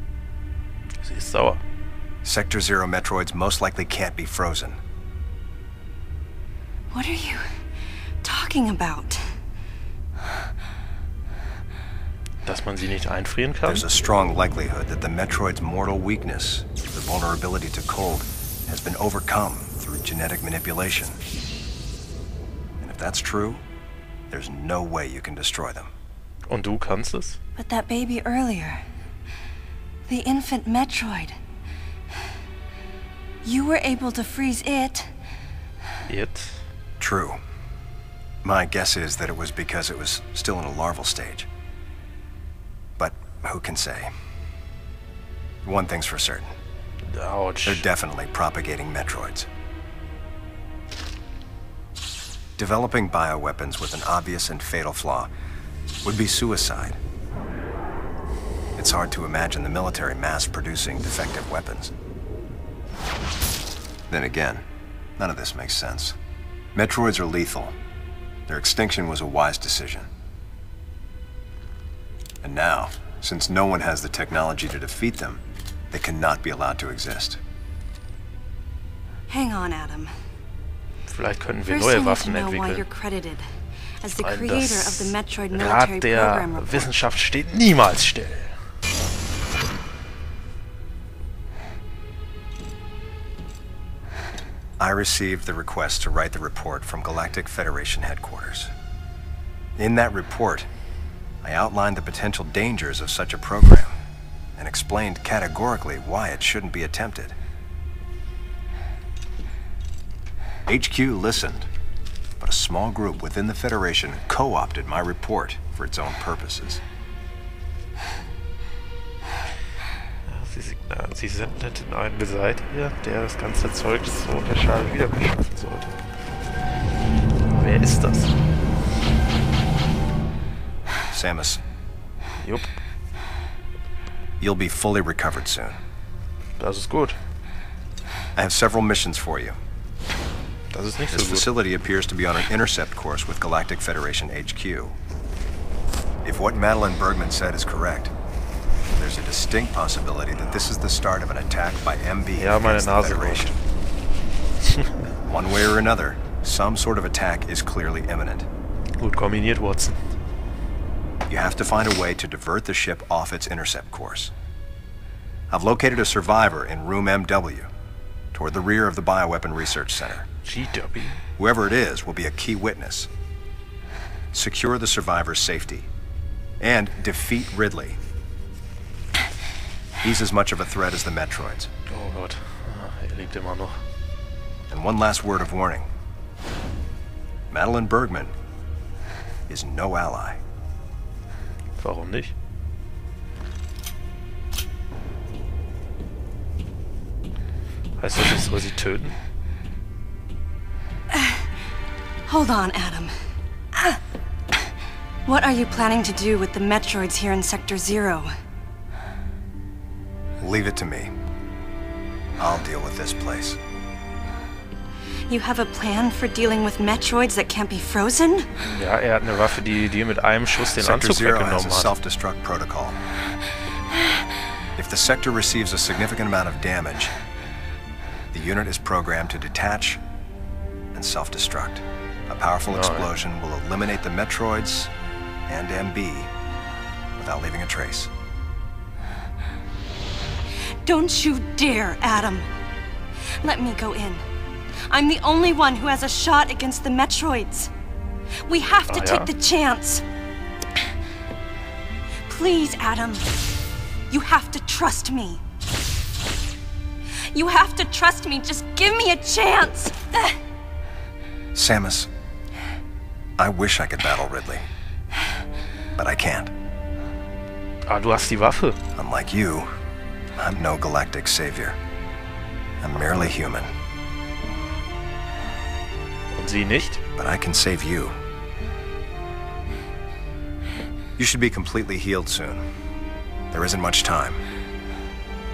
Sie ist. Uh, Sector Zero Metroids most likely can't be frozen. What are you talking about? Dass man sie nicht einfrieren kann? There's a strong likelihood that the Metroid's mortal weakness, the vulnerability to cold, has been overcome through genetic manipulation. And if that's true, there's no way you can destroy them. Und du kannst es? But that baby earlier. The infant Metroid. You were able to freeze it. It? True. My guess is that it was because it was still in a larval stage. Who can say? One thing's for certain. Ouch. They're definitely propagating Metroids. Developing bioweapons with an obvious and fatal flaw would be suicide. It's hard to imagine the military mass-producing defective weapons. Then again, none of this makes sense. Metroids are lethal. Their extinction was a wise decision. And now, since no one has the technology to defeat them, they cannot be allowed to exist. Hang on, Adam. Vielleicht könnten wir First, I neue need to Waffen know why you're entwickeln. credited as the creator of das the Metroid military Rad der program report. Wissenschaft steht niemals still. I received the request to write the report from Galactic Federation headquarters. In that report, I outlined the potential dangers of such a program and explained categorically why it shouldn't be attempted. HQ listened, but a small group within the Federation co-opted my report for its own purposes. Sie, signa- Sie sendeten einen Beseitiger, der das ganze Zeug so unter Schale wieder beschaffen sollte. Wer ist das? Samus, Jupp, you'll be fully recovered soon. das ist gut. I have several missions for you. Das ist nicht This so gut. facility appears to be on an intercept course with Galactic Federation HQ. If what Madeline Bergman said is correct, there's a distinct possibility that this is the start of an attack by MB Ja, against the Federation. One way or another, some sort of attack is clearly imminent. Gut kombiniert, Watson. You have to find a way to divert the ship off its intercept course. I've located a survivor in room MW, toward the rear of the Bioweapon Research Center. GW. Whoever it is will be a key witness. Secure the survivor's safety. And defeat Ridley. He's as much of a threat as the Metroids. Oh Gott. Ah, Er liegt immer noch. And one last word of warning. Madeline Bergman is no ally. Warum nicht? Heißt das, ich soll sie töten? Hold on, Adam. What are you planning to do with the Metroids here in Sector Zero? Leave it to me. I'll deal with this place. You have a plan for dealing with Metroids that can't be frozen? Ja, er hat eine Waffe, die dir mit einem Schuss den Sector Anzug Zero has weggenommen a hat. self-destruct protocol. If the sector receives a significant amount of damage, the unit is programmed to detach and self-destruct. A powerful All right. explosion will eliminate the Metroids and MB without leaving a trace. Don't you dare, Adam. Let me go in. I'm the only one who has a shot against the Metroids. We have to Ah, take ja. the chance. Please, Adam. You have to trust me. You have to trust me. Just give me a chance. Samus, I wish I could battle Ridley, but I can't. Ah, du hast die Waffe. Unlike you, I'm no galactic savior. I'm merely human, Und sie nicht? but I can save you. You should be completely healed soon. There isn't much time.